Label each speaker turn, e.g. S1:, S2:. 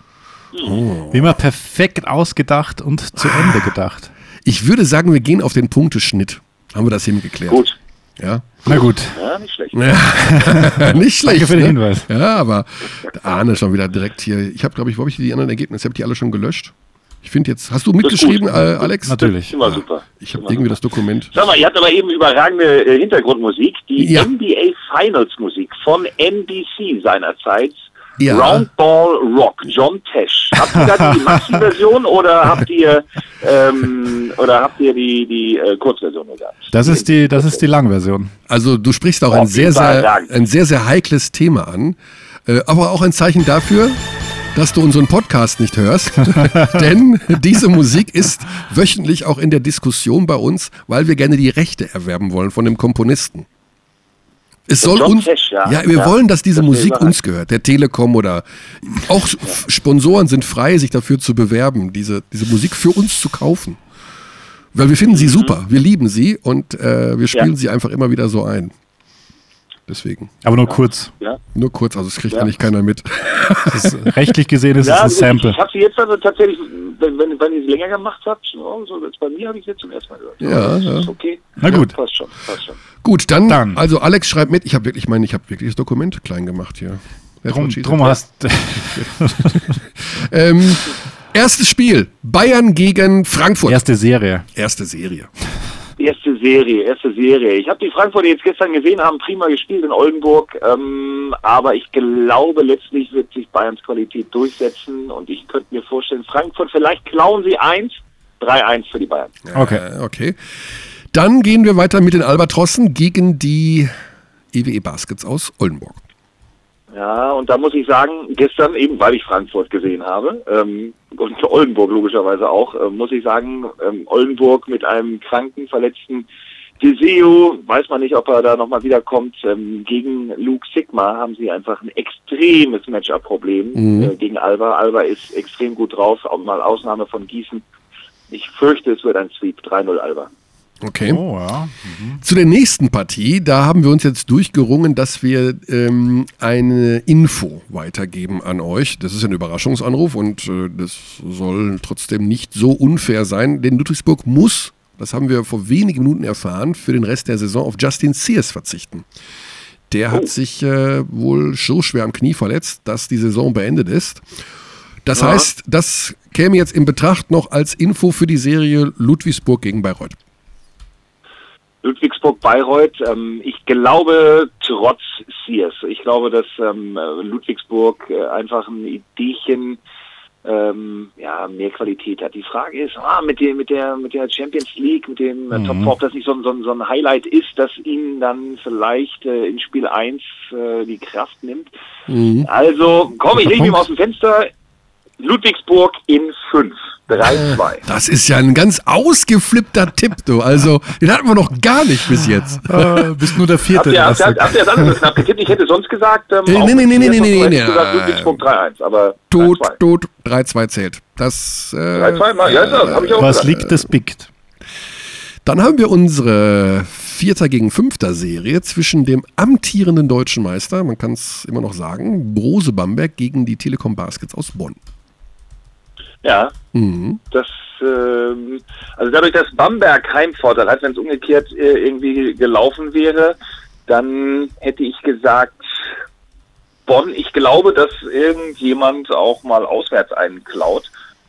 S1: Wie immer perfekt ausgedacht und zu Ende gedacht.
S2: Ich würde sagen, wir gehen auf den Punkteschnitt. Haben wir das hingeklärt?
S3: Gut.
S2: Ja.
S1: Na gut.
S3: Ja, nicht schlecht.
S2: Nicht schlecht.
S1: Danke für den
S2: ne?
S1: Hinweis.
S2: Ja, aber der Arne schon wieder direkt hier. Ich habe, glaube ich, wo habe ich die anderen Ergebnisse? Ich habe die alle schon gelöscht. Ich finde jetzt, hast du mitgeschrieben, äh, Alex?
S1: Natürlich.
S3: Immer super.
S2: Ich habe
S3: Immer
S2: irgendwie
S3: super.
S2: das Dokument.
S3: Sag mal, ihr habt aber eben überragende äh, Hintergrundmusik, die
S2: Ja.
S3: NBA Finals Musik von NBC seinerzeit.
S2: Ja.
S3: Roundball Rock, John Tesh. Habt ihr da die Maxi-Version oder habt ihr ähm, oder habt ihr die, die äh, Kurzversion gehabt?
S1: Das ist die, das ist die Langversion.
S2: Also du sprichst auch
S3: Boah,
S2: ein, sehr, sehr,
S3: überragend.
S2: ein sehr, sehr heikles Thema an. Äh, aber auch ein Zeichen dafür, dass du unseren Podcast nicht hörst. Denn diese Musik ist wöchentlich auch in der Diskussion bei uns, weil wir gerne die Rechte erwerben wollen von dem Komponisten. Es soll
S3: John
S2: uns,
S3: Tesh, ja.
S2: ja, wir
S3: Ja,
S2: wollen, dass diese
S3: das ist
S2: Musik
S3: überall.
S2: uns gehört. Der Telekom oder auch F- Sponsoren sind frei, sich dafür zu bewerben, diese, diese Musik für uns zu kaufen. Weil wir finden sie super, wir lieben sie und äh, wir spielen sie einfach immer wieder so ein. Deswegen.
S1: Aber nur kurz.
S2: Nur kurz, also es kriegt eigentlich keiner mit.
S1: Das ist, äh, rechtlich gesehen ist es
S3: Ja,
S1: ein
S3: also
S1: Sample.
S3: Ich, ich habe sie jetzt also tatsächlich, wenn, wenn, wenn ihr es länger gemacht habt, schon morgen so, jetzt bei mir habe ich sie zum ersten Mal gehört.
S2: Ja,
S3: Aber das
S2: ja.
S3: Ist okay.
S1: Na gut.
S3: Ja, passt schon, passt schon.
S2: Gut, dann,
S1: Dann.
S2: also Alex schreibt mit, ich habe wirklich, ich meine, ich habe wirklich das Dokument klein gemacht hier. That's
S1: Drum,
S2: what she said.
S1: drum hast
S2: Ähm, erstes Spiel, Bayern gegen Frankfurt.
S1: erste Serie.
S2: Erste Serie.
S3: Die Erste Serie, erste Serie. Ich habe die Frankfurter jetzt gestern gesehen, haben prima gespielt in Oldenburg, ähm, aber ich glaube, letztlich wird sich Bayerns Qualität durchsetzen und ich könnte mir vorstellen, Frankfurt, vielleicht klauen sie eins, 3-1 für die Bayern.
S1: Okay.
S2: Äh, okay. Dann gehen wir weiter mit den Albatrossen gegen die EWE Baskets aus Oldenburg.
S3: Ja, und da muss ich sagen, gestern eben, weil ich Frankfurt gesehen habe, ähm, und Oldenburg logischerweise auch, äh, muss ich sagen, ähm, Oldenburg mit einem kranken, verletzten Deseo, weiß man nicht, ob er da nochmal wiederkommt, ähm, gegen Luke Sigma haben sie einfach ein extremes Matchup-Problem äh, gegen Alba. Alba ist extrem gut drauf, auch mal Ausnahme von Gießen. Ich fürchte, es wird ein Sweep, 3-0 Alba.
S2: Okay.
S1: Oh, ja.
S2: Zu der nächsten Partie, da haben wir uns jetzt durchgerungen, dass wir ähm, eine Info weitergeben an euch. Das ist ein Überraschungsanruf und äh, das soll trotzdem nicht so unfair sein, denn Ludwigsburg muss, das haben wir vor wenigen Minuten erfahren, für den Rest der Saison auf Justin Sears verzichten. Der hat sich äh, wohl so schwer am Knie verletzt, dass die Saison beendet ist. Das heißt, das käme jetzt in Betracht noch als Info für die Serie Ludwigsburg gegen Bayreuth.
S3: Ludwigsburg-Bayreuth. Ähm, ich glaube, trotz Sears. Ich glaube, dass ähm, äh, Ludwigsburg äh, einfach ein Ideechen ähm, ja, mehr Qualität hat. Die Frage ist, ah, mit, dem, mit, der, mit der Champions League, mit dem äh, Top 4, ob das nicht so, ein- so, ein- so ein Highlight ist, das ihnen dann vielleicht äh, in Spiel 1 äh, die Kraft nimmt. Also, komm, ich lege mich mal aus dem Fenster. Ludwigsburg in 5, 3-2.
S2: Das ist ja ein ganz ausgeflippter Tipp, du. Also, den hatten wir noch gar nicht bis jetzt.
S1: Äh, bist nur der vierte.
S3: Habt ihr,
S1: der
S3: habt,
S1: erste.
S3: ihr, habt ihr das andere knapp getippt? Ich hätte sonst gesagt, ähm,
S2: Äh, nee,
S3: auch
S2: nee,
S3: mit
S2: nee,
S3: dir
S2: nee,
S3: sonst
S2: nee,
S3: hätte
S2: nee,
S3: ich gesagt,
S2: nee. äh,
S3: Ludwigsburg 3-1, aber
S2: Tot,
S3: 3-2.
S2: tot, 3-2 zählt. Das, äh,
S3: 3-2, mal, ja, das habe ich auch
S1: Was
S3: gesagt.
S1: liegt, das biegt.
S2: dann haben wir unsere Vierter gegen Fünfter Serie zwischen dem amtierenden deutschen Meister, man kann es immer noch sagen, Brose Bamberg gegen die Telekom Baskets aus Bonn.
S3: Ja,
S2: Mhm.
S3: das, ähm, also dadurch, dass Bamberg Heimvorteil hat, wenn es umgekehrt äh, irgendwie gelaufen wäre, dann hätte ich gesagt, Bonn, ich glaube, dass irgendjemand auch mal auswärts einen klaut.